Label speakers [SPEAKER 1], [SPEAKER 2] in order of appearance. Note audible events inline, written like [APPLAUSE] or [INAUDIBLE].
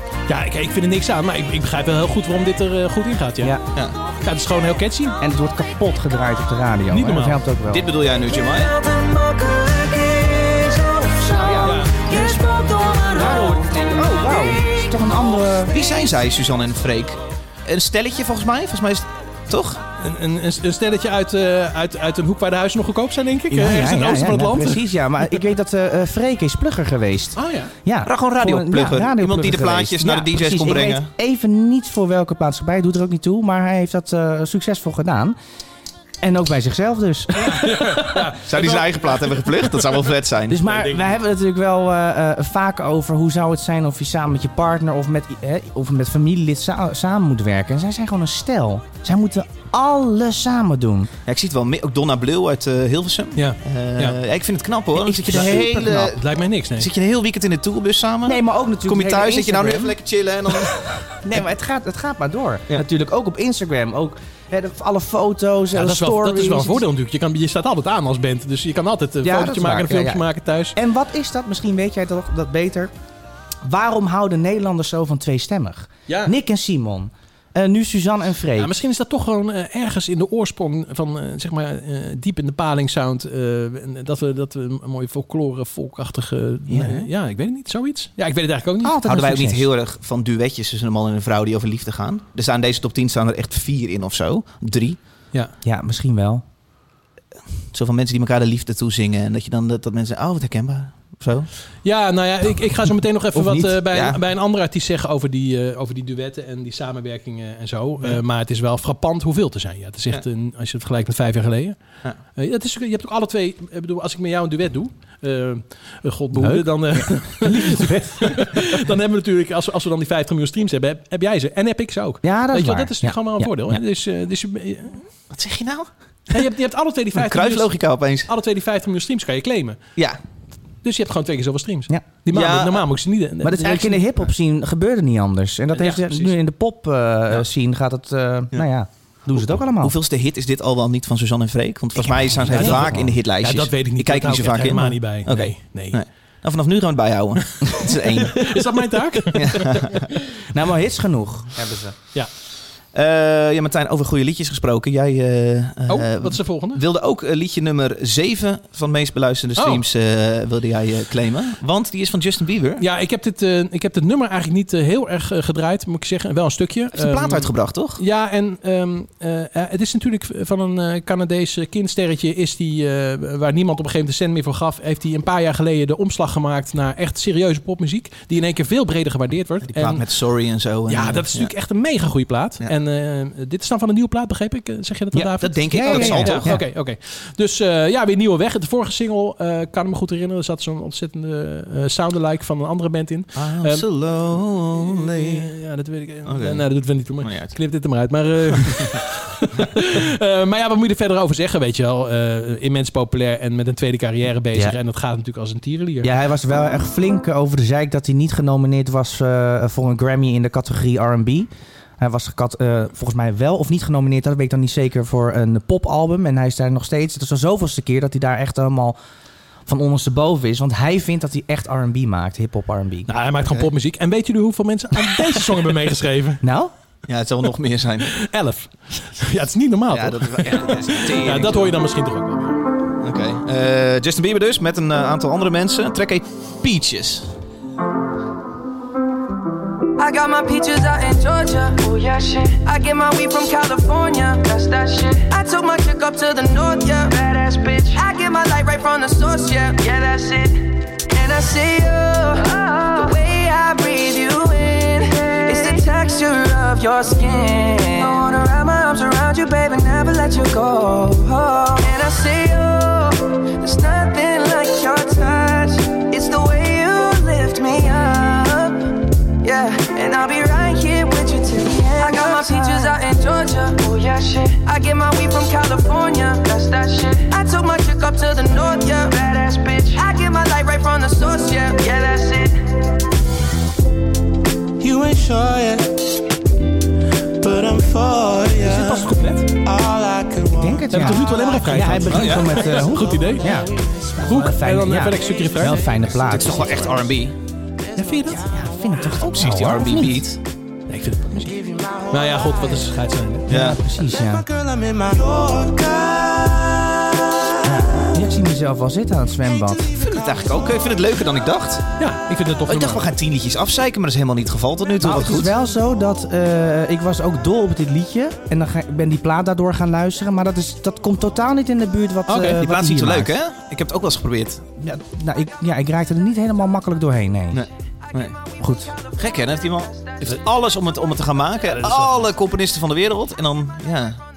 [SPEAKER 1] Ja, ik, ik vind er niks aan, maar ik, ik begrijp wel heel goed waarom dit er eh, goed in gaat. Ja. Ja.
[SPEAKER 2] Ja.
[SPEAKER 1] het is gewoon heel catchy.
[SPEAKER 2] En het wordt kapot gedraaid op de radio.
[SPEAKER 1] Niet
[SPEAKER 2] hè? Dat
[SPEAKER 1] normaal.
[SPEAKER 2] helpt ook wel.
[SPEAKER 3] Dit bedoel jij nu, Jamai?
[SPEAKER 4] Dat het makkelijk is of zo. Je spookt door mijn hoofd.
[SPEAKER 2] Oh, wauw. Dat is toch een andere...
[SPEAKER 3] Wie zijn zij, Suzanne en Freek? Een stelletje volgens mij? Volgens mij is het... Toch?
[SPEAKER 1] Een, een, een- een stelletje uit, eh, uit, uit een hoek waar de huizen nog goedkoop zijn, denk ik.
[SPEAKER 2] Ja,
[SPEAKER 1] Eh,
[SPEAKER 2] ja,
[SPEAKER 1] Ergens in het
[SPEAKER 2] ja,
[SPEAKER 1] oosten
[SPEAKER 2] ja,
[SPEAKER 1] van het
[SPEAKER 2] ja,
[SPEAKER 1] land.
[SPEAKER 2] Precies, ja. Maar ik weet dat eh eh, Freek is plugger geweest.
[SPEAKER 1] Oh ja.
[SPEAKER 2] Ja,
[SPEAKER 3] Ra- gewoon radioplugger. Iemand die de plaatjes naar de DJ's
[SPEAKER 2] precies.
[SPEAKER 3] kon brengen.
[SPEAKER 2] Ik weet even niet voor welke maatschappij, doet er ook niet toe. Maar hij heeft dat eh, succesvol gedaan. En ook bij zichzelf dus.
[SPEAKER 3] Zou die zijn eigen plaat hebben geplukt? Dat zou wel vet zijn.
[SPEAKER 2] Dus maar wij hebben het natuurlijk wel eh, eh, vaak over hoe zou het zijn of je samen met je partner of met, eh, of met familielid sa- samen moet werken. En zij zijn gewoon een stel. Zij moeten alles samen doen.
[SPEAKER 3] Ja, ik zie het wel. meer. Ook Donna Bleu uit eh, Hilversum.
[SPEAKER 1] Ja.
[SPEAKER 3] Eh,
[SPEAKER 1] Ja.
[SPEAKER 3] ja, Ik vind het knap hoor. Dan
[SPEAKER 2] Ik
[SPEAKER 3] zit je de
[SPEAKER 2] vind het
[SPEAKER 3] hele...
[SPEAKER 2] superknap.
[SPEAKER 1] Het lijkt mij niks, nee.
[SPEAKER 3] Zit je een heel weekend in de tourbus samen?
[SPEAKER 2] Nee, maar ook natuurlijk.
[SPEAKER 3] Kom je
[SPEAKER 2] het hele
[SPEAKER 3] thuis, zit je nou nu even
[SPEAKER 2] Instagram.
[SPEAKER 3] lekker chillen en dan...
[SPEAKER 2] Nee, maar het gaat, het gaat maar door.
[SPEAKER 3] Ja.
[SPEAKER 2] Natuurlijk ook op Instagram. Ook hè, de- alle foto's en
[SPEAKER 1] Ja,
[SPEAKER 2] de
[SPEAKER 1] dat, is wel,
[SPEAKER 2] stories.
[SPEAKER 1] dat is wel een voordeel natuurlijk. Je, kan, je staat altijd aan als band. Dus je kan altijd een
[SPEAKER 2] Ja, dat
[SPEAKER 1] fotootje
[SPEAKER 2] is
[SPEAKER 1] maken en een
[SPEAKER 2] waar. Ja,
[SPEAKER 1] filmpje
[SPEAKER 2] ja.
[SPEAKER 1] maken thuis.
[SPEAKER 2] En wat is dat? Misschien weet jij dat, dat beter. Waarom houden Nederlanders zo van tweestemmig?
[SPEAKER 1] Ja.
[SPEAKER 2] Nick en Simon. Eh, nu Suzanne en Freek.
[SPEAKER 1] Ja, misschien is dat toch gewoon eh, ergens in de oorsprong van, eh, zeg maar, eh, diep in de paling sound. eh, en dat, we, dat we een mooie folklore, volkachtige...
[SPEAKER 2] Ja,
[SPEAKER 1] Ja,
[SPEAKER 2] hè?
[SPEAKER 1] ja, ik weet het niet, zoiets. Ja, ik weet het eigenlijk ook niet.
[SPEAKER 2] Altijd
[SPEAKER 3] Houden wij
[SPEAKER 2] een
[SPEAKER 3] ook niet
[SPEAKER 2] succes.
[SPEAKER 3] heel erg van duetjes tussen een man en een vrouw die over liefde gaan? Er staan deze top 10 staan er echt vier in of zo. Drie.
[SPEAKER 1] Ja.
[SPEAKER 2] Ja, misschien wel.
[SPEAKER 3] Zoveel mensen die elkaar de liefde toezingen. En dat je dan dat, dat mensen, oh wat herkenbaar. Of Zo.
[SPEAKER 1] Ja, nou ja, ik, ik ga zo meteen nog even
[SPEAKER 3] Of
[SPEAKER 1] wat
[SPEAKER 3] niet,
[SPEAKER 1] eh, bij,
[SPEAKER 3] ja.
[SPEAKER 1] bij een andere artiest zeggen over die, eh, over die duetten en die samenwerkingen en zo. Eh, maar het is wel frappant hoeveel te zijn. Ja, het is echt
[SPEAKER 3] Ja.
[SPEAKER 1] een, als je het vergelijkt met vijf jaar geleden.
[SPEAKER 3] Ja.
[SPEAKER 1] Eh, dat is, je hebt ook alle twee, ik bedoel, als ik met jou een duet doe, eh eh, God behoede, dan, eh,
[SPEAKER 3] [LAUGHS]
[SPEAKER 1] [LAUGHS] dan hebben we natuurlijk, als, we- als we dan die 50 miljoen streams hebben, heb, heb jij ze en heb ik ze ook.
[SPEAKER 2] Ja, dat
[SPEAKER 1] Weet
[SPEAKER 2] is
[SPEAKER 1] je wel,
[SPEAKER 2] waar.
[SPEAKER 1] dat is
[SPEAKER 2] Ja,
[SPEAKER 1] gewoon wel een
[SPEAKER 2] ja,
[SPEAKER 1] voordeel.
[SPEAKER 2] ja.
[SPEAKER 1] hè? Dus, eh, dus, je- eh,
[SPEAKER 3] Wat zeg je nou?
[SPEAKER 1] ja, je, hebt, je hebt alle twee die 50 miljoen,
[SPEAKER 3] Kruislogica opeens.
[SPEAKER 1] alle twee die 50 miljoen streams kan je claimen.
[SPEAKER 3] Ja.
[SPEAKER 1] Dus je hebt gewoon twee keer zoveel streams.
[SPEAKER 2] Ja.
[SPEAKER 1] Die maanden,
[SPEAKER 3] Ja. eh,
[SPEAKER 1] normaal moet ik ze niet...
[SPEAKER 2] Maar dat is eigenlijk in de hip-hop scene gebeurde niet anders. En dat
[SPEAKER 1] Ja,
[SPEAKER 2] heeft
[SPEAKER 1] precies.
[SPEAKER 2] nu in de pop eh, scene gaat het. eh, Nou ja, doen ze het ook allemaal.
[SPEAKER 3] Hoeveelste hit is dit al wel niet van Suzanne en Freek? Want volgens mij staan zij
[SPEAKER 1] Oh. Ja, dat-
[SPEAKER 3] vaak in de hitlijstjes.
[SPEAKER 1] Ja, dat weet ik niet.
[SPEAKER 3] Ik kijk
[SPEAKER 1] Daar
[SPEAKER 3] niet zo
[SPEAKER 1] hou
[SPEAKER 3] vaak
[SPEAKER 1] ik echt
[SPEAKER 3] in. maar-
[SPEAKER 1] helemaal niet bij.
[SPEAKER 3] Oké.
[SPEAKER 1] Nee, nee.
[SPEAKER 3] Nee. Nou, vanaf nu gaan we het bijhouden. Het is één.
[SPEAKER 1] [LAUGHS] Is dat mijn
[SPEAKER 3] [LAUGHS]
[SPEAKER 1] taak?
[SPEAKER 2] Nou, maar hits genoeg hebben ze.
[SPEAKER 3] Eh, ja, Martijn, over goede liedjes gesproken. Jij eh,
[SPEAKER 1] Oh,
[SPEAKER 3] eh,
[SPEAKER 1] wat is de volgende?
[SPEAKER 3] wilde ook eh, liedje nummer 7 van de meest beluisterde
[SPEAKER 1] Oh.
[SPEAKER 3] streams eh, wilde jij eh, claimen. Want die is van Justin Bieber. Hij
[SPEAKER 1] Ja, ik heb dit, eh, ik heb dit nummer eigenlijk niet eh, heel erg eh, gedraaid, moet ik zeggen. Wel een stukje.
[SPEAKER 3] heeft een plaat
[SPEAKER 1] Ehm,
[SPEAKER 3] uitgebracht, toch?
[SPEAKER 1] Ja, en ehm, eh, eh, het is natuurlijk van een eh, Canadese kindsterretje... Is die, eh, waar niemand op een gegeven moment de cent meer voor gaf... heeft hij een paar jaar geleden de omslag gemaakt... naar echt serieuze popmuziek... die in één keer veel breder gewaardeerd wordt.
[SPEAKER 3] Die plaat
[SPEAKER 1] En-
[SPEAKER 3] met Sorry en zo. En,
[SPEAKER 1] ja,
[SPEAKER 3] eh,
[SPEAKER 1] dat is natuurlijk echt een mega goede plaat.
[SPEAKER 3] Ja.
[SPEAKER 1] En eh, dit is dan van een nieuwe plaat, begreep ik? Eh, Zeg je dat dan,
[SPEAKER 3] Ja,
[SPEAKER 1] David?
[SPEAKER 3] dat denk ik.
[SPEAKER 2] Ja, ja,
[SPEAKER 3] dat
[SPEAKER 2] ja,
[SPEAKER 3] zal
[SPEAKER 2] ja.
[SPEAKER 3] toch?
[SPEAKER 1] Oké, oké. Dus eh, ja, weer nieuwe weg. De vorige single, eh, kan ik me goed herinneren, er zat zo'n ontzettende eh soundalike van een andere band in.
[SPEAKER 3] I'm
[SPEAKER 1] Ehm,
[SPEAKER 3] so lonely.
[SPEAKER 1] Eh, ja, dat weet ik. eh,
[SPEAKER 3] Oké.
[SPEAKER 1] nou, dat doet we niet toe, maar
[SPEAKER 3] Maar niet uit.
[SPEAKER 1] knip dit er maar uit. Maar,
[SPEAKER 3] [LAUGHS]
[SPEAKER 1] eh, eh, maar ja, wat moet je er verder over zeggen, weet je wel? Eh, immens populair en met een tweede carrière bezig.
[SPEAKER 2] Ja.
[SPEAKER 1] En dat gaat natuurlijk als een tierenlier.
[SPEAKER 2] Ja, hij was wel echt flink eh, over de zeik dat hij niet genomineerd was eh, voor een Grammy in de categorie RB. Hij was gekat- eh, volgens mij wel of niet genomineerd, dat weet ik dan niet zeker, voor een popalbum. En hij is daar nog steeds, het is al zoveelste keer dat hij daar echt helemaal van ondersteboven is. Want hij vindt dat hij echt RB maakt, hip-hop RB. Nou?
[SPEAKER 1] Nou, hij maakt gewoon popmuziek. En weet jullie hoeveel mensen
[SPEAKER 3] [LAUGHS]
[SPEAKER 1] aan deze song hebben meegeschreven?
[SPEAKER 2] Nou,
[SPEAKER 3] Ja, het zal nog meer zijn.
[SPEAKER 1] Elf. ja, het is niet normaal,
[SPEAKER 3] Ja,
[SPEAKER 1] toch?
[SPEAKER 3] dat is wel echt dat
[SPEAKER 1] [LAUGHS]
[SPEAKER 3] is tering.
[SPEAKER 1] Ja, dat hoor je dan misschien toch ook wel weer.
[SPEAKER 3] Oké. Eh, Justin Bieber dus, met een eh, aantal andere mensen. Track heet Peaches.
[SPEAKER 5] I got my peaches out in Georgia. Oh yeah, shit. I get my weed from California. That's that shit. I took my chick up to the north, yeah. Badass bitch. I get my light right from the source, yeah. Yeah, that's it. Ah. And I see you. The way I breathe you in is the texture of your skin. I wanna wrap my arms around you, baby, never let you go. And I see you. There's nothing like your touch. It's the way you lift me up. Yeah, and I'll be right here with you till the end. I got my peaches out in Georgia. Oh yeah, shit. I get my weed from California. That's that shit. I took my chick up to the north, yeah. Badass bitch. I get my light right from the source, yeah. Yeah, that's it.
[SPEAKER 6] You ain't sure yet, but I'm for
[SPEAKER 1] Is dit pas het compleet? We
[SPEAKER 6] all I could
[SPEAKER 2] Ik
[SPEAKER 6] want.
[SPEAKER 2] denk het, ja.
[SPEAKER 1] hebben tot nu toe alleen maar refrein
[SPEAKER 2] Ja, hij
[SPEAKER 1] gehad.
[SPEAKER 2] begint zo met... eh hoek.
[SPEAKER 1] Goed idee.
[SPEAKER 2] Ja,
[SPEAKER 1] Hoek, en
[SPEAKER 3] eh,
[SPEAKER 1] dan
[SPEAKER 2] ja.
[SPEAKER 1] even een stukje refrein.
[SPEAKER 2] Wel een fijne plaat.
[SPEAKER 3] Het is toch wel echt R&B.
[SPEAKER 1] Ja, vind je dat?
[SPEAKER 2] Ja, vind ik toch ook
[SPEAKER 3] Precies, die R&B beat.
[SPEAKER 1] Nee, ik vind het popmuziek. Nou ja, god, wat is het scheidsrechter?
[SPEAKER 3] Ja.
[SPEAKER 2] Precies, ja.
[SPEAKER 6] My girl, I'm in my Yorker.
[SPEAKER 2] Ik zie mezelf al zitten aan het zwembad.
[SPEAKER 3] Ik vind het eigenlijk ook. eh, Ik vind het leuker dan ik dacht.
[SPEAKER 1] Ja, ik vind het toch
[SPEAKER 3] Oh, ik dacht, we gaan tien liedjes afzeiken, maar dat is helemaal niet het geval tot nu toe.
[SPEAKER 2] Nou,
[SPEAKER 3] Wat
[SPEAKER 2] het is
[SPEAKER 3] Oh, goed.
[SPEAKER 2] wel zo dat eh, ik was ook dol op dit liedje. En dan ga, ik ben die plaat daardoor gaan luisteren. Maar dat, is, dat komt totaal niet in de buurt wat.
[SPEAKER 1] Oké,
[SPEAKER 2] eh,
[SPEAKER 1] die
[SPEAKER 2] wat
[SPEAKER 3] Die plaat is niet zo
[SPEAKER 2] hij hier
[SPEAKER 3] leuk, hè?
[SPEAKER 2] maakt.
[SPEAKER 3] Ik heb het ook wel eens geprobeerd.
[SPEAKER 2] Ja, nou, ik, ja, ik raakte er niet helemaal makkelijk doorheen. Nee.
[SPEAKER 3] Nee. Nee.
[SPEAKER 2] Goed.
[SPEAKER 3] Gek, hè? Dan heeft iemand heeft alles om het, om het te gaan maken. Alle componisten van de wereld. En dan, ja.